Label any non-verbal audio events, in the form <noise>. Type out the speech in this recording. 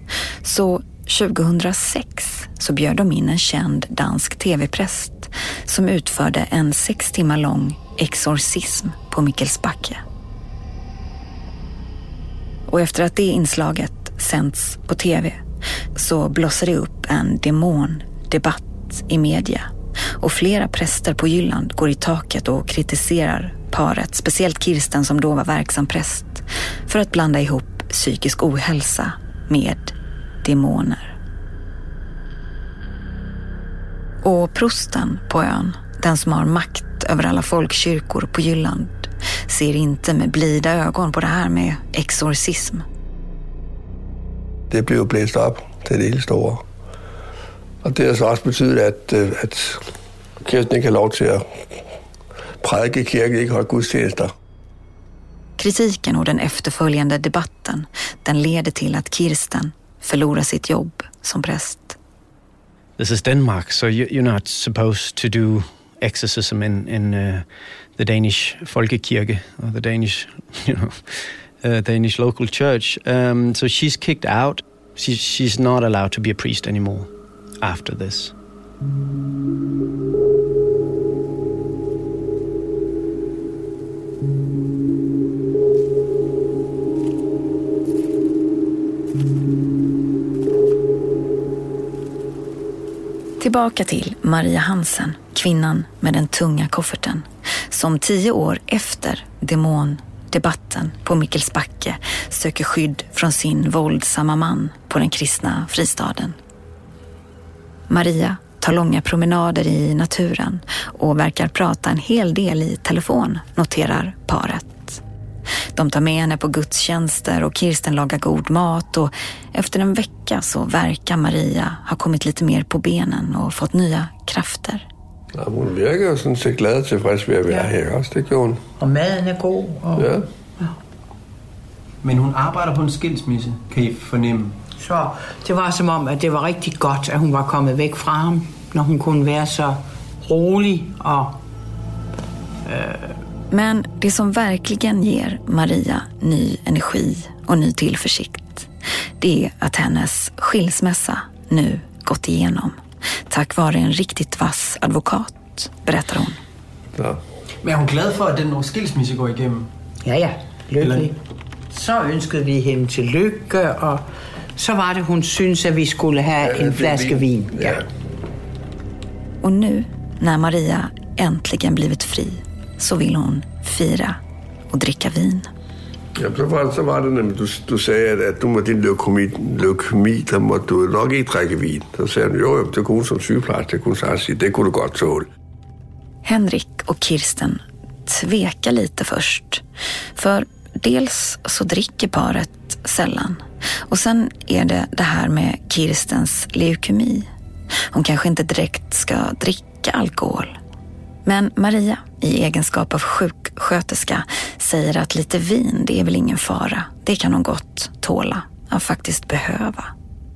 Så 2006 så bjöd de in en känd dansk tv-präst som utförde en sex timmar lång exorcism på Mikkelsbacke. Och efter att det inslaget sänds på tv så blossar det upp en demondebatt i media och flera präster på Jylland går i taket och kritiserar paret, speciellt Kirsten som då var verksam präst, för att blanda ihop psykisk ohälsa med demoner. Och prosten på ön, den som har makt över alla folkkyrkor på Jylland, ser inte med blida ögon på det här med exorcism. Det blev blæst upp till det hele stora. Och det har så också betydet, att, øh, att Kirsten ikke har lov til at prædike i kirken, ikke holde gudstjenester. Kritiken och den efterföljande debatten, den leder till att Kirsten förlorar sitt jobb som präst. This is Denmark, so you, you're not supposed to do exorcism in in uh, the Danish folkekirke or the Danish, <laughs> you know, uh, Danish local church. Um, so she's kicked out. She, she's not allowed to be a priest anymore after this. Tillbaka till Maria Hansen, kvinnan med den tunga kofferten, som tio år efter demondebatten på Mikkelsbacke söker skydd från sin våldsamma man på den kristna fristaden. Maria tar långa promenader i naturen och verkar prata en hel del i telefon, noterar paret. De tar med henne på gudstjänster och Kirsten lagar god mat och efter en vecka så verkar Maria ha kommit lite mer på benen och fått nya krafter. Ja, hun virker jo sådan set glad og tilfreds ved at være Ja. her også. Det gjorde hun. Og maden er god. Og... Ja. Men hun arbejder på en skilsmisse, kan I fornemme. Så det var som om, at det var rigtig godt, at hun var kommet væk fra ham, når hun kunne være så rolig og Men det som verkligen ger Maria ny energi och ny tillförsikt, det är att hennes skilsmässa nu gått igenom. Tack vare en riktigt vass advokat, berättar hon. Ja. Men er hun glad for, at den skilsmisse går igennem? Ja, ja, lykkelig. Så ønskede vi hende til lykke, og så var det, hun syntes, at vi skulle have en flaske vin. Ja. Och nu, när Maria äntligen blivit fri, så vill hon fira och dricka vin. Ja, så så var det du, du sagde, at, at du med din leukemi, leukemi, der måtte du nok ikke drikke vin. Så sagde hun, jo, det kunne hun som sygeplejerske, det kunne du godt tåle. Henrik och Kirsten tvekar lite först. För dels så dricker paret sällan. Och sen är det det här med Kirstens leukemi. Hon kanske inte direkt ska dricka alkohol. Men Maria, i egenskap av sjuksköterska, säger att lite vin, det är väl ingen fara. Det kan hon gott tåla, ja faktiskt behöva.